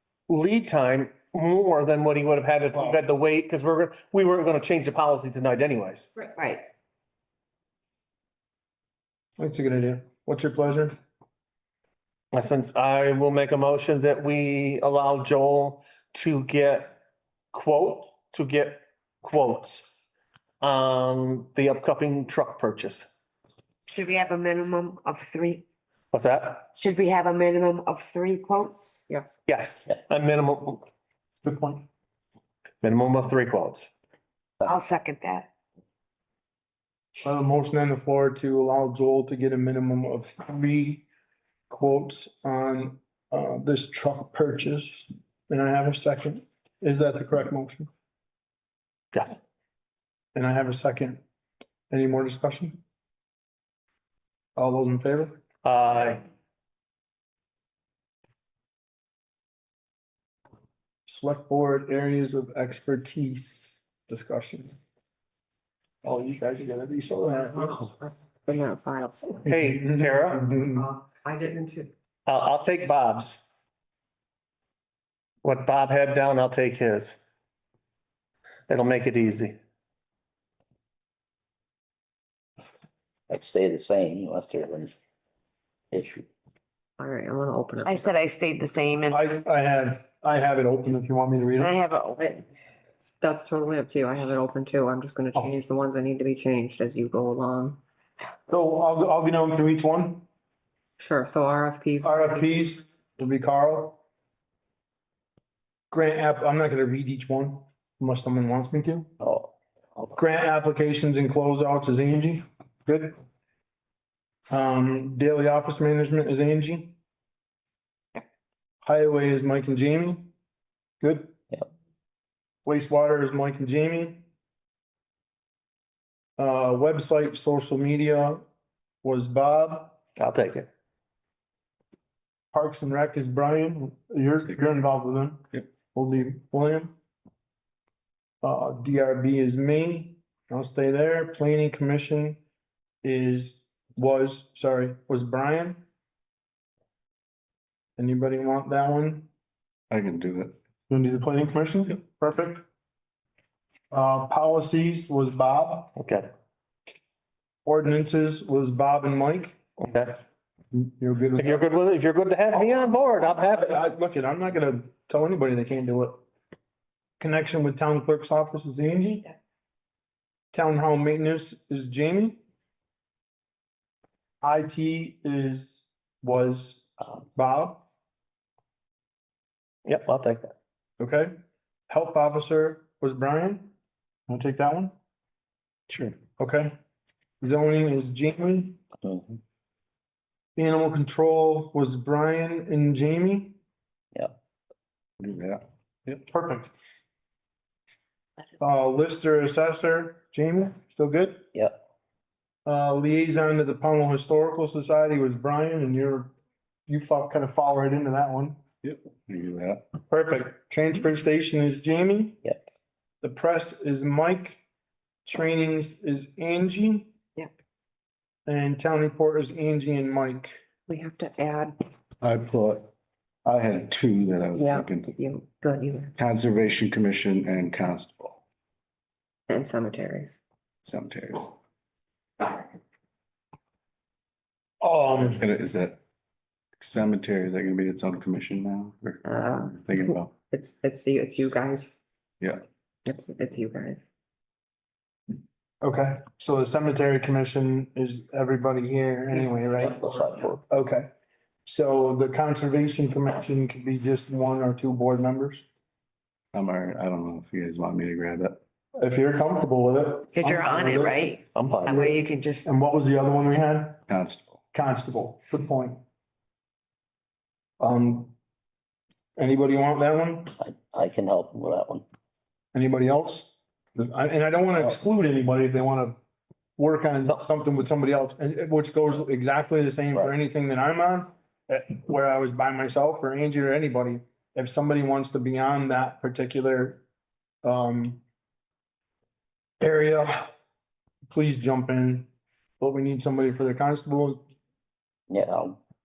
lead time more than what he would have had if we had to wait, because we're, we weren't gonna change the policy tonight anyways. Right. That's a good idea. What's your pleasure? Since I will make a motion that we allow Joel to get quote, to get quotes on the upcoming truck purchase. Should we have a minimum of three? What's that? Should we have a minimum of three quotes? Yes. Yes, a minimum, Good point. minimum of three quotes. I'll second that. I have a Uh, motion on the floor to allow Joel to get a minimum of three quotes on uh this truck purchase. And I have a second. Is that the correct motion? Yes. And I have a second. Any more discussion? All those in favor? Uh, Select board areas of expertise discussion. Oh, you guys are gonna be so happy. But not files. hey, Tara? I didn't too. I'll, I'll take Bob's. What Bob had down, I'll take his. It'll make it easy. I'd stay the same unless there's an issue. All right, I'm gonna open it. I said I stayed the same and I I have, I have it open if you want me to read I it. have a, open. That's totally up to you. I have it open too. I'm just gonna Oh. change the ones that need to be changed as you go along. So I'll, I'll be down through each one. Sure, so RFPs. RFPs will be Carl. Grant app, I'm not gonna read each one unless someone wants me to. Oh, Grant applications and closeouts is Angie, good. Um, daily office management is Angie. Highway is Mike and Jamie, good. Yep. Wastewater is Mike and Jamie. Uh, website, social media was Bob. I'll take it. Parks and Rec is Brian, you're, you're involved with them. Yep. We'll leave William. Uh, DRB is me, I'll stay there, planning commission is, was, sorry, was Brian. Anybody want that one? I can do it. You need the planning commission? Perfect. Uh, policies was Bob, Okay, ordinances was Bob and Mike, okay. you're good with If that? you're good with it, if you're good to have me on board, I'm happy. I, I, look, it, I'm not gonna tell anybody they can't do it. Connection with town clerk's office is Angie. Town hall maintenance is Jamie. IT is, was um, Bob, Yep, I'll take that. okay? Health officer was Brian. Want to take that one? Sure. Okay. Zoning is Jamie. mhm. Animal control was Brian and Jamie. Do that. Perfect. Uh, Lister Assessor, Jamie, still good? Yep. Uh, liaison to the Pownell Historical Society was Brian and you're, you fall, kind of fall right into that one. Do that. Perfect. Transfer station is Jamie. Yep. The press is Mike. Trainings is Angie. Yep. And town report is Angie and Mike. We have to add, I put, I had two that I was Yeah. thinking, you, good, you, Conservation Commission and Constable and cemeteries. cemeteries. Um, It's gonna, is that cemetery, is that gonna be its own commission now? Or Uh, Thinking about, it's, it's you, it's you guys. Yeah. It's, it's you guys. okay, so the cemetery commission is everybody here anyway, right? Looks like we're- Okay, so the conservation commission could be just one or two board members, I'm, all right. I don't know if you guys want me to grab it. if you're comfortable with it. because you're on it, right? I'm That fine. way you can just, And what was the other one we had? Constable. Constable, good point. Um, anybody want that one? I- I can help with that one. Anybody else? I- And I don't want to exclude anybody if they want to work on something with somebody else, and- and which goes exactly the same for Right. anything that I'm on. uh, Where I was by myself or Angie or anybody, if somebody wants to be on that particular um area, please jump in. But we need somebody for the constable, Yeah, I'll